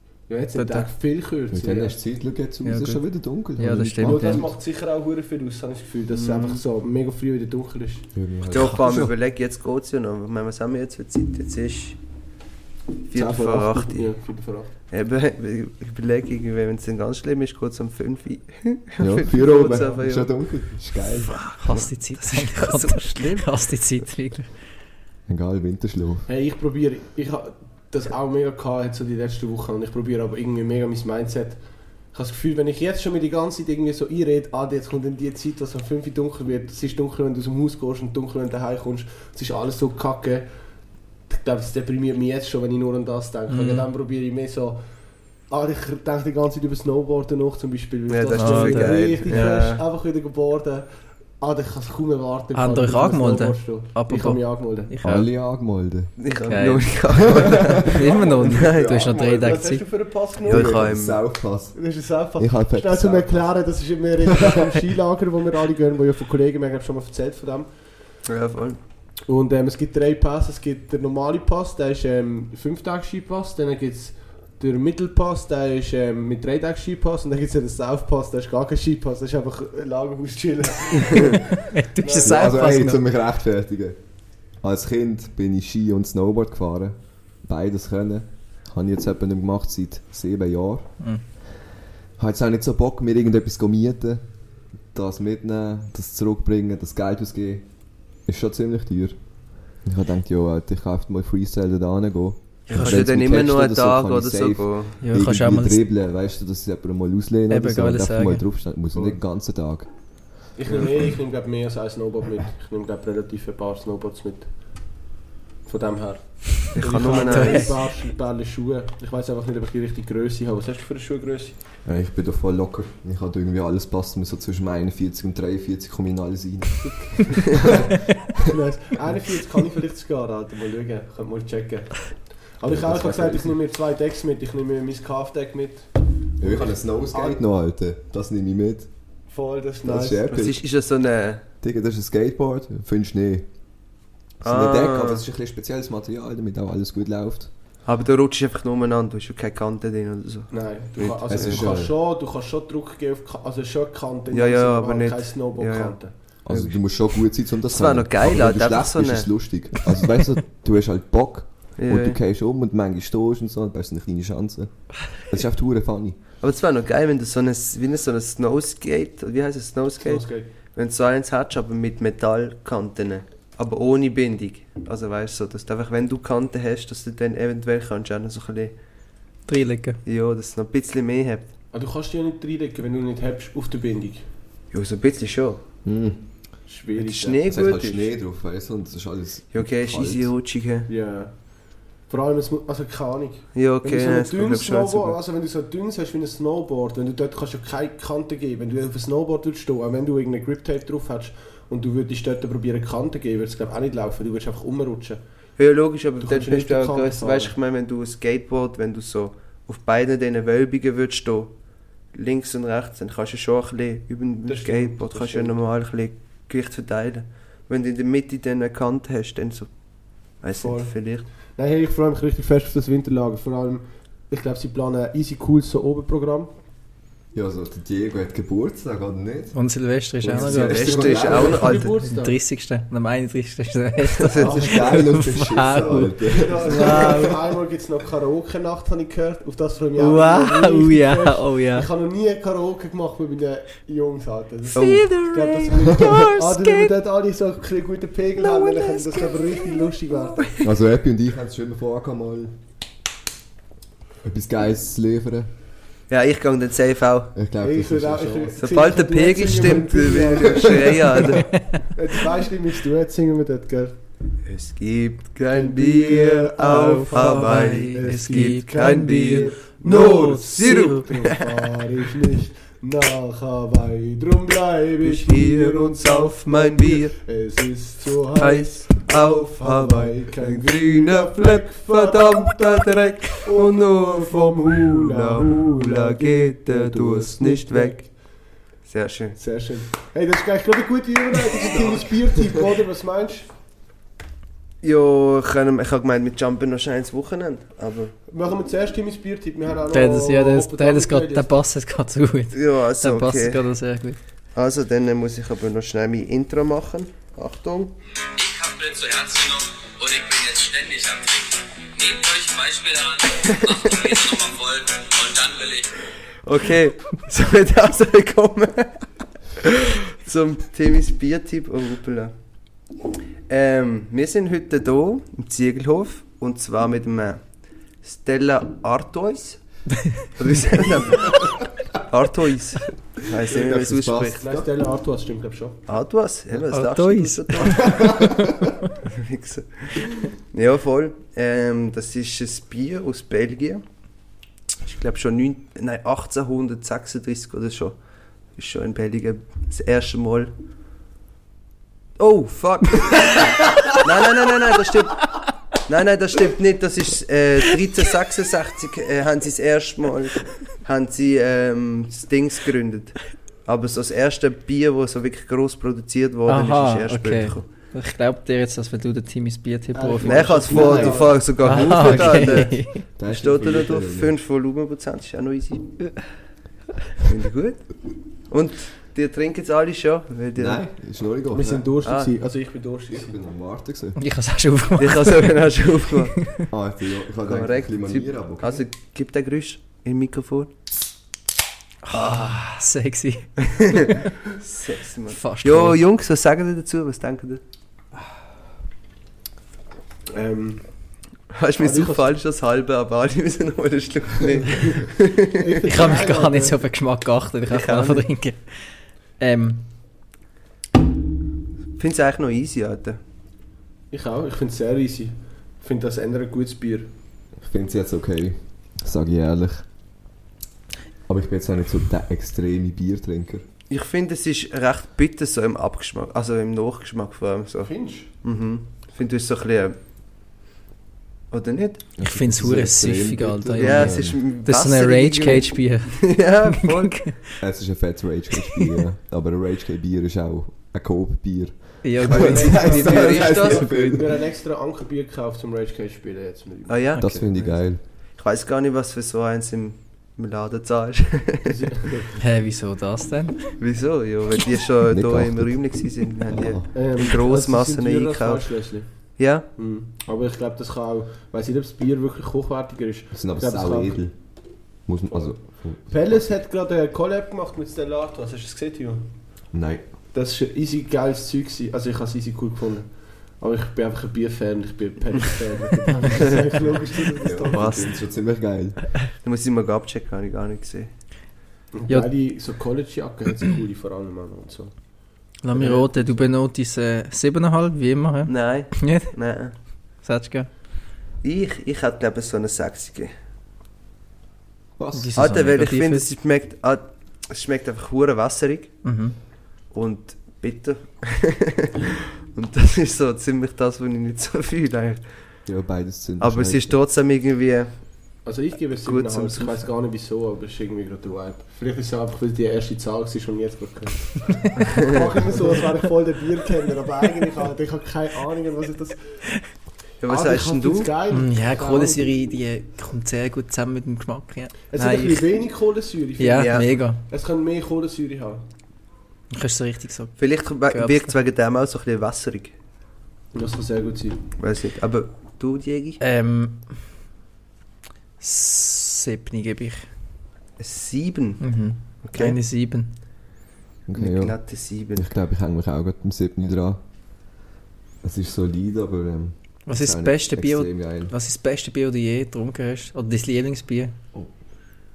Ja, jetzt Dort- Tage viel Mit kürzer. Ja. hast du Zeit, schau jetzt aus, Ja, es ist schon wieder dunkel. Ja, Habe das ich stimmt, das macht sicher auch hure viel aus, habe ich das Gefühl, dass es Mhm. einfach so mega früh wieder dunkel ist. Halt- Ja, vor allem überlege, jetzt geht es ja noch. Ich meine, Was haben wir jetzt für Zeit? Jetzt ist Zehn vor acht. Ja, Viertel vor acht. Eben, ich überlege, irgendwie, wenn es dann ganz schlimm ist, geht es um 5 Uhr. Ja, Fünf vier Uhr oben, ist ja. schon dunkel, ist geil. Ich hasse die Zeit. Das ist so schlimm. Ich hasse die Zeit, wirklich. Egal, Winterschlaf. Hey, ich probiere, ich habe das auch mega gehabt, so die letzten Wochen und ich probiere aber irgendwie mega mein Mindset. Ich habe das Gefühl, wenn ich jetzt schon mir die ganze Zeit irgendwie so einrede, ah, jetzt kommt dann die Zeit, dass es um 5 Uhr dunkel wird, es ist dunkel, wenn du aus dem Haus gehst und dunkel, wenn du daheim kommst, es ist alles so kacke. Ich glaube, das deprimiert mich jetzt schon, wenn ich nur an das denke. Mhm. Und dann probiere ich mehr so, ah, ich denke die ganze Zeit über Snowboarden nach zum Beispiel. Ja, das ist schon richtig Ja. einfach wieder geboren. Ah, ich kann es kaum erwarten. Habt ihr euch Ich angemeldet? Ich habe mich angemeldet. Ich auch. Alle angemeldet. Ich habe nicht gehabt. Immer noch. Nein. Du hast noch drei Tage Was hast du Zeit. für einen Pass Ja, genommen? ich habe im- Saufpass. Das ist ein Saufpass. Ich habe Schnell zum Erklären, das ist immer in einem Skilager, wo wir alle gehen, wo ja von Kollegen, wir haben schon mal erzählt von dem. Ja, voll. Und ähm, es gibt drei Pässe, es gibt den normalen Pass, der ist ähm, 5 Tage Skipass, dann gibt es den Mittelpass, der ist ähm, mit 3 Tagen Skipass und dann gibt es ja den Southpass, der ist gar kein Skipass, das ist einfach ein Lagerhaus chillen. Du bist Ja, ein also, Saufpass ey, zu genommen. mich rechtfertigen. Als Kind bin ich Ski und Snowboard gefahren. Beides können. Habe ich jetzt etwa nicht gemacht seit sieben Jahren. Mhm. Habe jetzt auch nicht so Bock, mir irgendetwas zu mieten. Das mitnehmen, das zurückbringen, das Geld ausgeben. Ist schon ziemlich teuer. Ich habe gedacht, ja, ich kaufe mal Freestyle da hingehen. Ich kannst du dann immer nur einen oder so Tag oder ich so gehen. Ja, kannst du auch mal... dribbeln, weißt du, dass ich jemanden mal auslehnen Eben, oder so. Und einfach mal draufstehen. Muss nicht den ganzen Tag. Ich nehme, eh, ich nehme glaub, mehr als ein Snowboard mit. Ich nehme glaub, relativ ein paar Snowboards mit. Von dem her. Ich kann nur habe einen. ein paar, ein paar Schuhe. Ich weiß einfach nicht, ob ich die richtige Größe habe. Was hast du für eine Schuhgröße? Ja, ich bin da voll locker. Ich habe irgendwie alles passt mir so zwischen 41 und 43 komme ich in alles rein. Nice. 41 kann ich vielleicht sogar, Alter. Mal schauen. Könnt mal checken. Aber ich Ja, habe das auch gesagt, ich nehme mir zwei Decks mit. Ich nehme mein Calf-Deck mit. Ja, ich habe ein Snowskate noch, Alter. Das nehme ich mit. Voll, das ist Das nice. ist. Was ist, ist das so eine. Digga, das ist ein Skateboard für den Schnee. So Ah. ein Deck, aber es ist ein bisschen spezielles Material, damit auch alles gut läuft. Aber du rutschst einfach nur umeinander, du hast ja keine Kante drin oder so. Nein, du, kann, also es du, ist, kannst äh, schon, du kannst schon Druck geben auf also schon Kante, Ja, ja, aber halt nicht- keine Snowboard-Kante. Also du musst schon gut sein, um das Das wär können. noch geil, aber wenn du schlecht so bist, eine- ist es lustig. Also weißt du, du hast halt Bock Ja, und du gehst um und manchmal stehst und so und hast eine kleine Chance. Das ist einfach hure funny. Aber es wäre noch geil, wenn du so ein, wie so ein Snowskate, wie heißt es, Snowskate? Snowskate. Wenn du so eins hättest, aber mit Metallkanten. Aber ohne Bindung. Also weißt du, so, dass du einfach, wenn du Kanten hast, dass du dann eventuell kannst auch noch so ein bisschen, Reinlegen. ja, dass es noch ein bisschen mehr hat. Aber du kannst die ja nicht reinlegen, wenn du nicht hast auf der Bindung. Ja, so ein bisschen schon. Mhm. Schwierig. Wenn der Schnee Es hat gut halt ist. Schnee drauf, weißt du, und das ist alles Ja, okay, ist easy rutschig. Ja. Vor allem, also keine Ahnung. Ja, Wenn du okay, so ein dünnes Snowboard, also wenn du so ein dünnes hast wie ein Snowboard, wenn du dort kannst du ja keine Kante geben, wenn du auf ein Snowboard würdest stehen, auch wenn du irgendeine Grip Tape drauf hast und du würdest dort probieren Kante geben, würde es glaube auch nicht laufen, du würdest einfach umrutschen. Ja, logisch, aber Du dort bist du auch. Weißt du, ich meine, wenn du ein Skateboard, wenn du so auf beiden diesen Wölbungen würdest stehen, links und rechts, dann kannst du schon ein bisschen über dem stimmt, Skateboard das kannst du ja stimmt. normal ein bisschen Gewicht verteilen. Wenn du in der Mitte dann eine Kante hast, dann so, weiß nicht, vielleicht. Nein, hey, ich freue mich richtig fest auf das Winterlager, vor allem, ich glaube sie planen ein easy cooles so Oberprogramm. Ja, also der Diego hat Geburtstag, oder nicht? Und Silvester ist Und auch noch Silvester ist auch noch, Alter. Am Geburtstag. 30. und am 31. ist Silvester. Das ist geil und beschissen, Wow. Alter. Wow. Einmal gibt es noch Karaoke-Nacht, habe ich gehört. Auf das freue ich mich auch. Wow, richtig ja, oh ja. Ich habe noch nie Karaoke gemacht mit meinen Jungs. Alter. Das, Oh. Feel ich the rain, your ah, wir skin. dort alle so ein bisschen guten Pegel No haben, has das aber richtig lustig werden. Also Epi und ich haben es schon immer vorgehabt, mal etwas Geiles zu liefern. Ja, ich gehe safe auch. Ich glaube, Ich das ist auch- Sobald der Pegel stimmt, will mit ich schreien, Alter. Wenn du weißt, wie mich du jetzt singen wir dort, gell? Es gibt kein Bier auf Hawaii, es gibt kein Bier, nur Sirup. Fahr ich nicht nach Hawaii, drum bleib ich hier und sauf mein Bier, Es ist zu heiß heiß auf Hawaii, kein grüner Fleck, verdammter Dreck, und nur vom Hula Hula geht der Durst nicht weg. Sehr schön. Sehr schön. Hey, das ist gleich gerade eine gute Überleitung zum Thema Biertyp, oder? Was meinst Ja, können, ich habe gemeint, mit Jumpen noch schnell ins Wochenende. Aber Machen wir zuerst Timmys Biertipp. Wir haben auch noch... Der, das, ja, der, Open der, das grad, der passt jetzt gerade so gut. ja, also Der passt okay. gerade sehr gut. Also dann muss ich aber noch schnell mein Intro machen. Achtung. Ich hab mir zu Herzen genommen und ich bin jetzt ständig am Trinken. Nehmt euch ein Beispiel an, Achtung, jetzt nochmal voll und dann will ich. Okay, somit also willkommen zum Timmys Biertipp und Uppela. Ähm, wir sind heute hier im Ziegelhof und zwar mit dem äh, Stella Artois. Oder wie sagt man? Artois. Ich weiß nicht, wie man es ausspricht. Nein, Stella Artois stimmt, glaube ich schon. Artois? Ja, was Artois. du ja, voll. Ähm, das ist ein Bier aus Belgien. Ich glaube schon neun, nein, 1836 oder so. Ist schon in Belgien das erste Mal. Oh, fuck! nein, nein, nein, nein, nein, das stimmt. Nein, nein, das stimmt nicht. Das ist äh, 1366 äh, haben sie das erste Mal haben sie, ähm, das Dings gegründet. Aber so das erste Bier, das so wirklich gross produziert worden Aha, ist, ist erst okay. später gekommen. Ich glaube dir jetzt, dass wenn du der Timmys Biertipp-Profi Nein, ich habe es vor, Nein. du fährst sogar Ah, auf da. okay. Da ist Steht da drauf, drin. 5 Volumenprozent, ist auch noch easy. Finde ich gut. Und die trinken jetzt alle schon? Weil die, Nein, ist noch nicht Wir sind durstig. Ah. Also ich bin durstig. Ich bin am Warten gewesen. Ich habe es auch schon aufgemacht. Ich habe es auch schon aufgemacht. Ah, ich bin ich habe gedacht, Korrekt. ein bisschen manieren, aber okay. Also gib den Geräusch im Mikrofon. Sexy. Sexy, Mann. Fast. Jo, cool. Jungs, was sagen ihr dazu? Was denken ihr? Ähm, Hast du mir Ah, so falsch das halbe, aber alle müssen noch einen Schluck nehmen. Ich habe mich gar nicht so auf den Geschmack geachtet. Ich kann auch einfach nicht. trinken. Ähm, Ich finde es eigentlich noch easy, Alter. ich auch. Ich finde es sehr easy. Ich finde, das ändert ein gutes Bier. Ich finde es jetzt okay. Sage ich ehrlich. Aber ich bin jetzt auch nicht so der extreme Biertrinker. Ich finde, es ist recht bitter so im Abgeschmack, also im Nachgeschmack vor allem so. Findest Mhm. Ich finde, du ist so ein bisschen... Oder nicht? ich finde es hure süffig, Alter. Ja, es ist das ist so ein Rage Cage Bier. ja, voll. Es ist ein fettes Rage Cage Bier, ja. aber ein Rage Cage Bier ist auch ein Coop Bier. Ja, Wie gut. teuer ist das? Wir haben extra Ankerbier gekauft zum Rage Cage spielen jetzt mit ihm. Ah ja? Das finde ich geil. Ich weiß gar nicht, was für so eins im, im Laden zahlst. Hä, wieso das denn? Wieso? Ja, weil die schon hier im. Räumchen waren, haben die... Ah. Ähm, In Grossmassen das sind teurer als eingekauft. Ja? Mhm. Aber ich glaube, das kann auch... Ich weiß nicht, ob das Bier wirklich hochwertiger ist. Das sind aber sau edel. Muss man, also, Pelles hat gerade eine Collab gemacht mit Stella Artois. Hast du das gesehen, Timo? nein. Das war ein easy geiles Zeug. Also ich habe es easy cool gefunden. Aber ich bin einfach ein Bierfan, ich bin ein Pelles-Fan. das ist eigentlich logisch, dass das da Was? Das ist schon ziemlich geil. Da muss ich mal abchecken, habe ich gar nicht gesehen. Ja. Ja. Beide so College-Jacken hat so coole vor allem Mann, und so. Lass mich roten, du benotest äh, 7,5, wie immer. hä? Nein, Nicht? nein. Was hättest du gegeben? Ich, ich hätte glaube ich so eine 6 gegeben. Was? So Alter, weil ich finde, es schmeckt, ah, es schmeckt einfach hure wässerig Mhm. und bitter. und das ist so ziemlich das, was ich nicht so fühle eigentlich. Ja, beides sind. Aber es ist trotzdem irgendwie... Also ich gebe es Gut 7,5. zum Ich weiß gar nicht wieso, aber es ist irgendwie gerade der Vibe. Vielleicht ist es einfach, weil die erste Zahl war, die ich jetzt gerade gehört Ich mache immer so, als wäre ich voll der Bierkenner, aber eigentlich halt, ich habe keine Ahnung, was ich das... Ja, was Ah, sagst denn du? Geil. Mm, Ja, Kohlensäure, die kommt sehr gut zusammen mit dem Geschmack. Ja, Es hat Nein, ein bisschen ich- wenig Kohlensäure. finde ja, ich. Ja. mega. Es kann mehr Kohlensäure haben. Du kannst so richtig so. Vielleicht wirkt es wegen dem auch so ein bisschen wässerig. Das kann sehr gut sein. Weiß nicht. Aber du, Diegi? Ähm. Siebni gebe ich. Eine 7. Mhm. Okay. Eine sieben. Okay, Eine ja. glatte 7. Ich glaube, ich hänge mich auch gerade am 7. dran. Es ist solide, aber. Ähm, Was ist das beste Bier? Geil. Was ist das beste Bier, das du je getrunken hast? Oder dein Lieblingsbier?